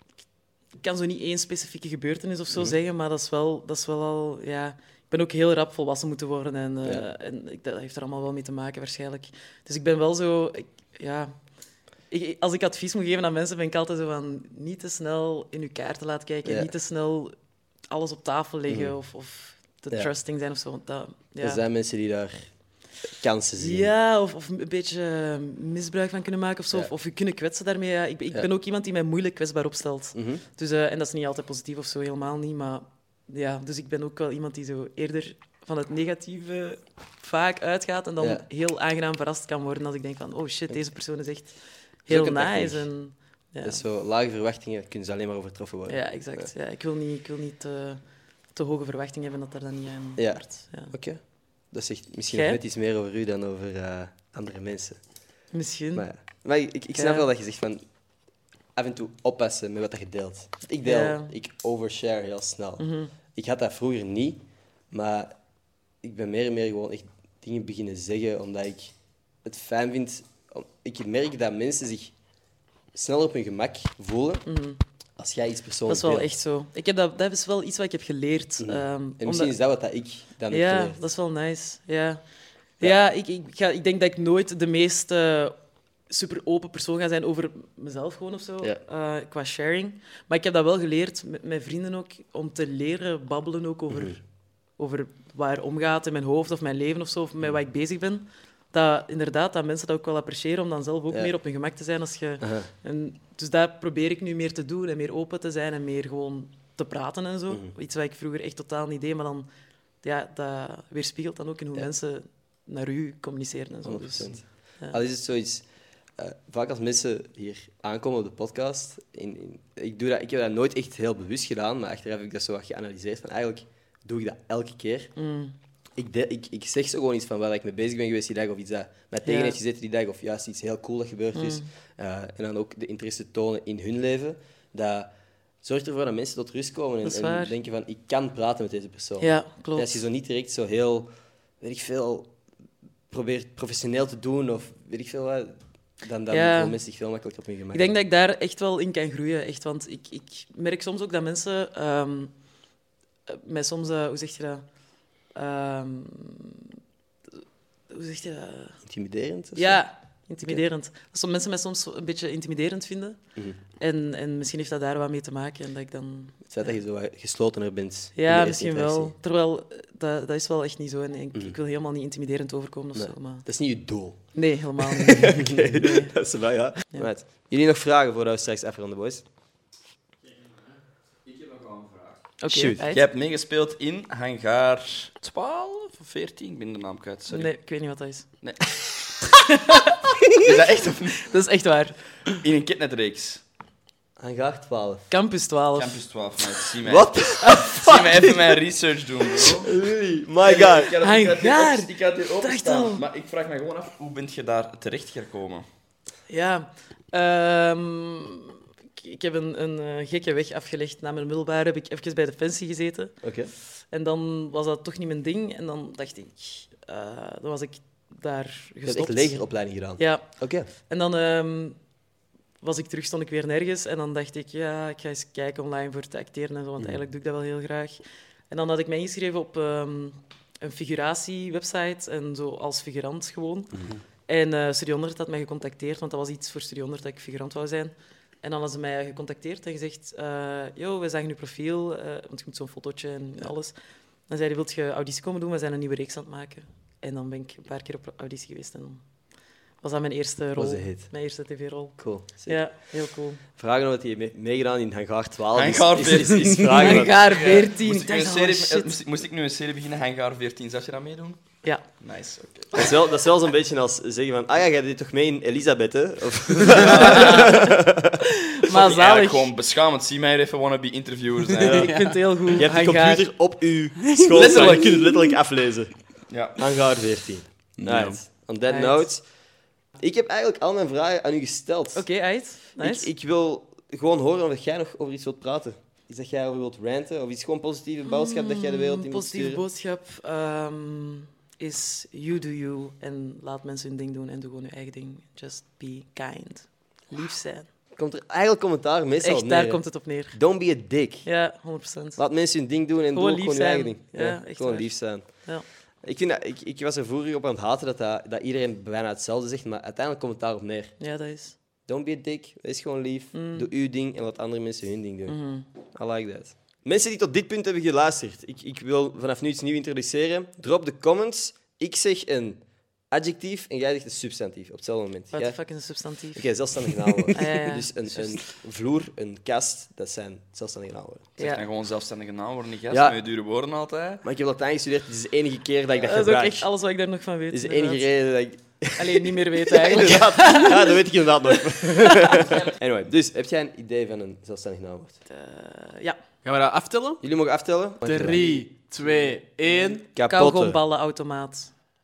Ik kan zo niet één specifieke gebeurtenis of zo Mhm. zeggen, maar dat is wel, dat is wel al... Ja, ik ben ook heel rap volwassen moeten worden en, eh, Ja. en ik, dat heeft er allemaal wel mee te maken waarschijnlijk. Dus ik ben wel zo... Ik, ja... Ik, als ik advies moet geven aan mensen, ben ik altijd zo van... Niet te snel in uw kaarten laten kijken, Ja. niet te snel alles op tafel leggen Mhm. of, of te Ja. Dus trusting zijn of zo. Want dat, ja. Er zijn mensen die daar kansen zien. Ja, of, of een beetje eh, misbruik van kunnen maken of zo. Ja. Of, of je kunnen kwetsen daarmee. Ja. Ik, ik Ja. ben ook iemand die mij moeilijk kwetsbaar opstelt. Mhm. Dus, eh, en dat is niet altijd positief of zo, helemaal niet. Maar ja, dus ik ben ook wel iemand die zo eerder van het negatieve vaak uitgaat. En dan Ja. heel aangenaam verrast kan worden als ik denk van... Oh shit, deze persoon is echt is heel ook een nice. techniek. En, ja. Dus zo, lage verwachtingen kunnen ze alleen maar overtroffen worden. ja, exact. Ja, ik wil niet, ik wil niet te, te hoge verwachtingen hebben dat daar dan niet aan Ja. wordt. Ja. Oké. Dat zegt misschien Jij? nog net iets meer over u dan over eh, andere mensen. Misschien. Maar, maar ik, ik snap Ja. wel dat je zegt van af en toe oppassen met wat dat je deelt. Ik deel, Ja. Mhm. ik overshare heel snel. Ik had dat vroeger niet, maar ik ben meer en meer gewoon echt dingen beginnen zeggen omdat ik het fijn vind. om- Ik merk dat mensen zich sneller op hun gemak voelen als jij iets Mhm. Dat persoonlijk is wel deelt. echt zo. Ik heb dat, dat is wel iets wat ik heb geleerd. ehm, Mhm. En omdat- misschien is dat wat dat ik dan heb Ja, geleerd. dat is wel nice. Ja, ja ik, ik, ga, ik denk dat ik nooit de meest eh, super open persoon ga zijn over mezelf gewoon of zo, Ja. eh, qua sharing. Maar ik heb dat wel geleerd met mijn vrienden ook, om te leren babbelen ook over, Mhm. over waar omgaat in mijn hoofd of mijn leven of zo, of Mhm. met waar ik bezig ben. Dat, inderdaad, dat mensen dat ook wel appreciëren, om dan zelf ook Ja. meer op hun gemak te zijn. Als je, Aha. en, dus dat probeer ik nu meer te doen en meer open te zijn en meer gewoon te praten en zo. Iets wat ik vroeger echt totaal niet deed, maar dan ja, dat weerspiegelt dan ook in hoe mensen naar u communiceren en zo. 100%. Dus, ja. Al is het zoiets... eh, vaak als mensen hier aankomen op de podcast... In, in- ik, doe dat, ik heb dat nooit echt heel bewust gedaan, maar achteraf heb ik dat zo wat geanalyseerd. Van eigenlijk doe ik dat elke keer. Mm. Ik, de- ik, ik zeg zo gewoon iets van waar ik mee bezig ben geweest die dag, of iets dat mij tegen Ja. Mm. heeft gezeten die dag, of juist iets heel cool dat gebeurd is. Eh, en dan ook de interesse tonen in hun leven. Dat zorgt ervoor dat mensen tot rust komen en, Dat is en waar. denken van, ik kan praten met deze persoon. ja, Ja, Als klopt. je zo niet direct zo heel, weet ik veel, probeert professioneel te doen of weet ik veel wat, dan, dan Ja. voelen mensen zich veel makkelijker op hun gemak. Ik denk dat ik daar echt wel in kan groeien. Echt, want ik, ik merk soms ook dat mensen ehm, eh, mij soms, eh, hoe zeg je dat? Ehm, hoe zeg je dat? Intimiderend? of zo? Ja, intimiderend. Sommige mensen mij soms een beetje intimiderend vinden. Mhm. En, en misschien heeft dat daar wat mee te maken. En dat ik dan... Het feit dat je zo wat geslotener bent. in de Ja, eerste misschien interactie. wel. Terwijl, eh, dat, dat is wel echt niet zo. En ik, ik wil helemaal niet intimiderend overkomen of Mhm. Nee. zo. Maar... Dat is niet je doel. Nee, helemaal niet. dat is wel, ja. Right. Jullie nog vragen voordat we straks afronden, boys? Oké, Shoot. uit. Jij hebt meegespeeld in hangar 12 of 14? Ik ben de naam kwijt, sorry. Nee, ik weet niet wat dat is. Is dat echt of niet? Dat is echt waar. In een kitnetreeks. Hangaar 12. Campus 12. Campus 12, mate. Zie mij, What Ah, zie mij even mijn research doen, bro. Really? My god. Ik Oh had, Hangar. ik had hier op- ik had hier al. openstaan, maar ik vraag me gewoon af, hoe bent je daar terecht gekomen? Ja, ehm, ik, ik heb een, een eh, gekke weg afgelegd. Na mijn middelbare heb ik even bij Defensie gezeten. Oké. En dan was dat toch niet mijn ding. En dan dacht ik, eh, dan was ik daar Je hebt gestopt. echt legeropleiding gedaan. Ja, Oké. en dan ehm, was ik terug, stond ik weer nergens. En dan dacht ik, ja, ik ga eens kijken online voor te acteren en zo, want eigenlijk doe ik dat wel heel graag. En dan had ik mij ingeschreven op ehm, een figuratiewebsite en zo als figurant gewoon. Mhm. En eh Studio 100 had mij gecontacteerd, want dat was iets voor Studio 100 dat ik figurant wou zijn. En dan hadden ze mij gecontacteerd en gezegd, eh yo, we zagen je profiel, eh, want je moet zo'n fotootje en alles. Dan zei hij, wilt je auditie komen doen? We zijn een nieuwe reeks aan het maken. En dan ben ik een paar keer op auditie geweest en dan was dat mijn eerste rol. Was een hit. Mijn eerste tv-rol. Cool. Sick. Ja, heel cool. Vragen wat je hebt meegedaan in Hangaar 12 is- Hangaar is, is, is 14. vragen wat- Hangaar Ja. 14. Moest ik ik, nu dacht een al, serie, eh, shit. moest, ik- moest ik nu een serie beginnen, hangar 14, zou je dat meedoen? Ja. Nice, oké. Dat is wel, dat is wel zo'n beetje als zeggen van, ah ja, jij deed toch mee in Elisabeth, hè? Of, Maar Die eigenlijk zalig. gewoon beschamend, zie mij hier even wannabe interviewer zijn. Ik Ja. vind het heel goed. je hebt de Hangaar. computer op je school staan, je kunt het letterlijk aflezen. ja. Hangaar 14. Ja. Right. On that Right. note, ik heb eigenlijk al mijn vragen aan u gesteld. Oké, uit. Nice. ik, ik wil gewoon horen of jij nog over iets wilt praten. Is dat jij over wilt ranten, of iets gewoon positieve boodschap dat jij de wereld in Een wilt Mm, positieve sturen? boodschap ehm, is you do you. En laat mensen hun ding doen en doe gewoon je eigen ding. Just be kind. Lief zijn. Komt er eigenlijk commentaar meestal op Echt, neer, daar hè? komt het op neer. Don't be a dick. Ja, 100%. Laat mensen hun ding doen en Gewoon doe ook lief gewoon je eigen zijn. ding. Ja, echt gewoon waar. lief zijn. Ja. Ik, vind dat, ik, ik was er vroeger op aan het haten dat, dat, dat iedereen bijna hetzelfde zegt, maar uiteindelijk komt het daarop neer. Ja, dat is. Don't be a dick, wees gewoon lief, Mm. doe uw ding en laat andere mensen hun ding doen. I like that. Mensen die tot dit punt hebben geluisterd, ik, ik wil vanaf nu iets nieuws introduceren. Drop de comments. Ik zeg een adjectief en jij zegt een substantief op hetzelfde moment. What Jij- the fuck is een substantief? Oké, zelfstandig naamwoord. Ah, ja, ja. Dus een, een vloer, een kast, dat zijn zelfstandige naamwoorden. Zeg Ja. dan gewoon zelfstandige naamwoorden, niet gast, Ja. met je dure woorden altijd. Maar ik heb Latijn gestudeerd, dit is de enige keer dat ik dat Dat is ook gebruik. echt alles wat ik daar nog van weet. Dit is de enige inderdaad. reden dat ik Alleen niet meer weet eigenlijk. Inderdaad. Ja, dat weet ik inderdaad nog. anyway, dus heb jij een idee van een zelfstandig naamwoord? Eh, ja. Gaan we dat aftellen? Jullie mogen aftellen. 3, 2, 1. Kapotte, Kauwgomballenautomaat.